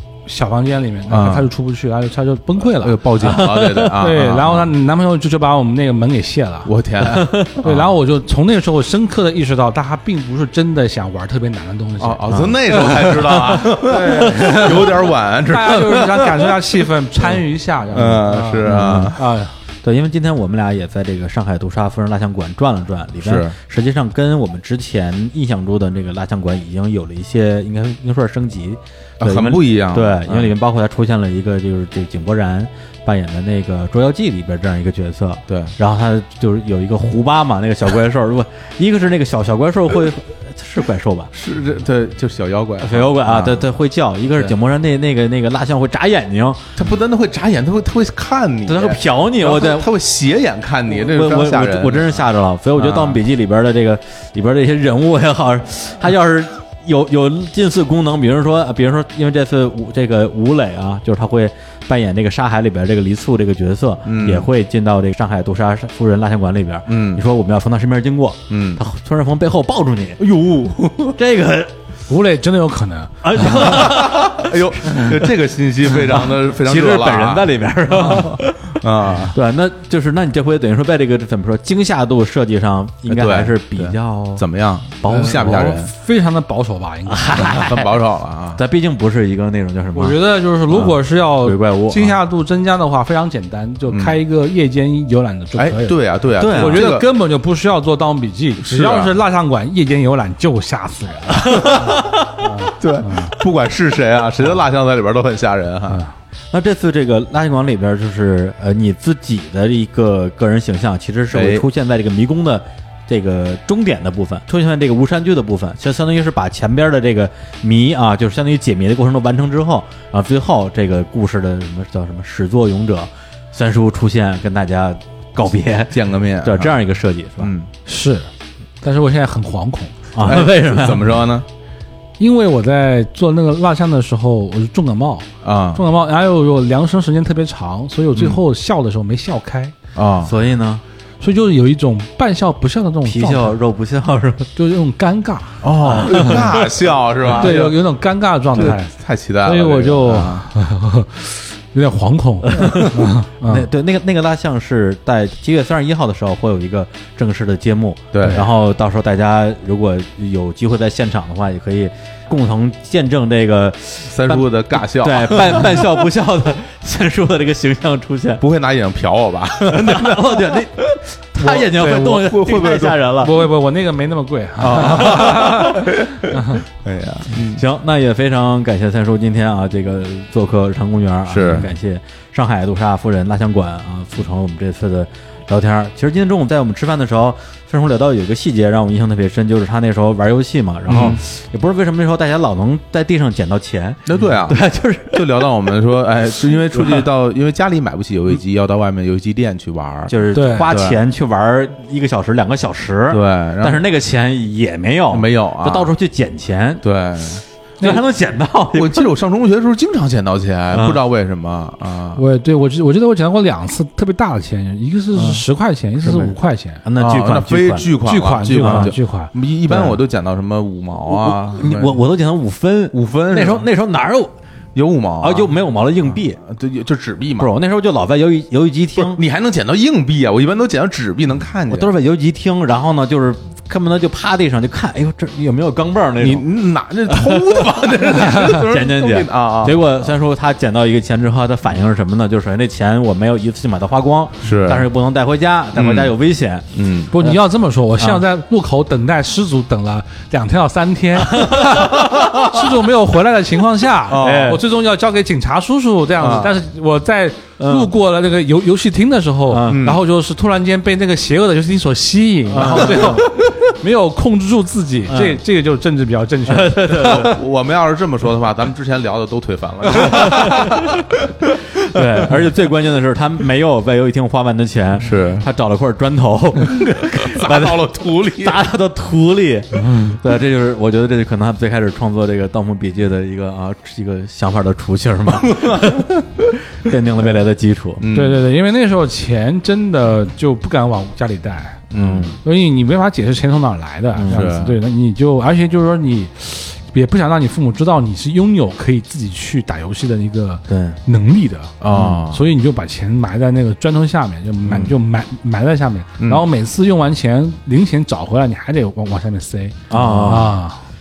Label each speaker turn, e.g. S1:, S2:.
S1: 小房间里面，然
S2: 啊
S1: 后她就出不去，然后她就崩溃
S2: 哎呦
S1: 了。
S2: 报警了，对对啊，
S1: 对，
S2: 啊
S1: 然后她男朋友就就把我们那个门给卸了。
S2: 我啊天，哦
S1: 对，然后我就从那个时候，我深刻的意识到，大家并不是真的想玩特别难的东西，
S2: 哦哦，就那时候才知 道啊，有点晚，知道
S1: 大家就是想感受一下气氛，参与一 下。这样
S2: 嗯，是啊，
S1: 啊，
S3: 对，因为今天我们俩也在这个上海毒杀夫人蜡像馆转了转，里
S2: 是
S3: 边实际上跟我们之前印象中的那个蜡像馆已经有了一些，应该应该说是升级，
S2: 啊
S3: 对
S2: 很不一样
S3: 嗯对，因为里
S2: 嗯
S3: 面包括它出现了一个就是这个井柏然扮演的那个《捉妖记》里边这样一个角色，
S2: 对
S3: 然后他就是有一个胡巴嘛，那个小怪兽，如果一个是那个小小怪兽 会是怪兽吧？
S2: 是这对，就小妖怪，
S3: 小妖怪啊，对对，会叫；一个是井柏然那那个那个蜡像会眨眼睛，
S2: 他不单单会眨眼，他会他会看你，
S3: 对，他会瞟你，
S2: 然后
S3: 我
S2: 他
S3: 对。
S2: 他会斜眼看你，这
S3: 我
S2: 是
S3: 我
S2: 非常吓
S3: 我
S2: 人。
S3: 我真是吓着了，所以我觉得《
S2: 啊
S3: 盗墓笔记》里边的这个里边这些人物也好，他要是有有近似功能，比如说比如说，因为这次吴这个吴磊啊，就是他会扮演那个沙海里边这个黎簇这个角色，
S2: 嗯
S3: 也会进到这个上海毒杀夫人蜡像馆里边。
S2: 嗯
S3: 你说我们要从他身边经过，
S2: 嗯
S3: 他突然从背后抱住你，
S2: 哎呦，
S3: 这个
S1: 吴磊真的有可能，
S3: 啊，
S2: 哎呦，这这个信息非常的非常
S3: 其实
S2: 热辣啊
S3: 本人在里边是吧？
S2: 啊，
S3: 对，那就是那你这回等于说在这个怎么说惊吓度设计上，应该
S2: 哎对
S3: 还是比较
S2: 怎么样？
S3: 保守哎
S2: 吓不 吓人？
S1: 非常的保守吧，应该。
S2: 很保守了啊。
S3: 咱毕竟不是一个那种叫什么，
S1: 我觉得就是，如果是要
S3: 鬼怪屋啊
S1: 惊吓度增加的话，非常简单，就开一个夜间游览的就
S2: 哎
S1: 可以，了。
S2: 对啊，对啊，
S3: 对啊
S1: 我觉
S2: 这
S1: 得
S2: 个
S1: 根本就不需要做《盗墓笔记》，只要是蜡像馆夜间游览就吓死人。
S2: 对，不管是谁 啊，谁的蜡像在里边都很吓人啊
S3: 嗯
S2: 哈。
S3: 那这次这个垃圾馆里边，就是呃你自己的一个个人形象，其实是
S2: 哎
S3: 会出现在这个迷宫的。这个终点的部分出现在这个无山居的部分，就相当于是把前边的这个谜啊，就是相当于解谜的过程都完成之后，啊，最后这个故事的什么叫什么始作俑者三叔出现跟大家告 别，
S2: 见个面，啊
S3: 对，这样一个设计是吧？
S2: 嗯，
S1: 是，但是我现在很惶恐，
S3: 啊
S2: 哎，
S3: 为什么呀？
S2: 怎么说呢？
S1: 因为我在做那个蜡像的时候，我是重感冒，
S2: 啊
S1: 重感冒，然后我量身时间特别长，所以我最后笑的时候没笑开，
S2: 啊，
S3: 所以呢，
S1: 所以就是有一种半笑不笑的这种
S3: 皮
S1: 嗯状态
S3: 笑肉不笑是吧？
S1: 就是这种尴尬，
S2: 哦，大笑是吧？
S1: 啊
S2: 哎
S1: 对，有有一种尴尬的状
S2: 这
S1: 态，
S2: 太期待了，
S1: 所以我
S2: 这个啊
S1: 就、 有点惶 恐。
S2: 嗯
S3: 那对那个那个蜡像是在七月三十一号的时候会有一个正式的揭幕，
S2: 对
S3: 然后到时候大家如果有机会在现场的话，也可以共同见证这个
S2: 三叔的尬笑，
S3: 对半半笑不笑的三叔的这个形象出 现。
S2: 不会拿眼睛瞟我 吧？
S3: 我去，那他眼睛会动，
S2: 对我会会不会
S3: 太吓人了？
S1: 不不不，我那个没那么贵啊。
S2: 哎呀，
S3: 行，那也非常感谢三叔今天啊，这个做客日常公园啊，
S2: 是
S3: 也感谢上海杜莎夫人蜡像馆啊，促成了我们这次的聊天儿。其实今天中午在我们吃饭的时候，三叔聊到有一个细节让我印象特别深，就是他那时候玩游戏嘛，然
S2: 嗯
S3: 后也不知道为什么那时候大家老能在地上捡到钱，
S2: 那对啊，
S3: 对， 就是
S2: 就聊到我们说，哎，是因为出去 到，因为家里买不起游戏机，要到外面游戏机店去玩儿，
S3: 就是
S1: 对
S3: 花钱去玩一个小时、两个小时，
S2: 对，，然后
S3: 但是那个钱也没有，
S2: 没有啊
S3: 就到处去捡钱，
S2: 对，
S3: 那还能捡到，
S2: 我记得我上中学的时候经常捡到钱，
S3: 嗯
S2: 不知道为什么啊。
S1: 我对我记我记得我捡到过两次特别大的钱，一个是十块钱，一次嗯是五块钱，
S3: 那巨
S2: 啊那
S3: 款
S2: 非
S3: 巨
S2: 巨款
S1: 巨
S2: 了
S1: 款
S2: 巨
S1: 巨款
S2: 巨
S1: 巨款。
S2: 一一般我都捡到什么五毛啊，
S3: 款，你我我都捡到五分，
S2: 五分
S3: 那时候
S2: 是吧
S3: 那时候哪有
S2: 有五毛
S3: 啊？就没有毛的硬币，
S2: 对有就纸币嘛
S3: 不是，我那时候就老在游戏游戏机
S2: 啊不是
S3: 厅，
S2: 你还能捡到硬币啊？我一般都捡到纸币能看见，
S3: 我都是在游戏机厅，然后呢就是恨不得就趴地上就看，哎呦这有没有钢镚儿那
S2: 你
S3: 种。
S2: 你哪这偷的吧？这是
S3: 捡捡 捡
S2: 啊啊！
S3: 结果虽然说他捡到一个钱之后，他的反应是什么呢？就是首哎先那钱我没有一次性把它花光，
S2: 是
S3: 但是又不能带回家，带回家有危险。
S2: 嗯，
S1: 不，你要这么说，我
S2: 啊
S1: 像在路口等待失主等了两天到三天， 失主没有回来的情况下哎
S2: 哦，
S1: 我最终要交给警察叔叔这样
S2: 啊嗯
S1: 子。但是我在路过了那个游游戏厅的时候
S2: 啊
S3: 嗯，
S1: 然后就是突然间被那个邪恶的游戏厅所吸引，
S2: 啊
S1: 然后最后 没有控制住自己，这这个就是政治比较正确。
S2: 我 我们要是这么说的话，咱们之前聊的都推翻 了。
S3: 对，而且最关键的是，他没有在游戏厅花完的钱，
S2: 是
S3: 他找了块砖头，
S2: 砸到了土 里，
S3: 砸他的土里。嗯对，这就是我觉得这就可能他最开始创作这个《盗墓笔记》的一个啊一个想法的雏形 吧，奠定了未来的基础。
S2: 嗯
S1: 对对对，因为那时候钱真的就不敢往家里带，
S2: 嗯，
S1: 所以你没法解释钱从哪儿来的
S3: 嗯
S1: 这样子
S2: 是。
S1: 对，那你就而且就是说你也不想让你父母知道你是拥有可以自己去打游戏的一个
S3: 对
S1: 能力的
S2: 啊
S1: 嗯所以你就把钱埋在那个砖头下面，就埋
S3: 嗯
S1: 就埋埋在下面，然后每次用完钱零钱找回来，你还得往往下面塞
S3: 啊，
S1: 啊。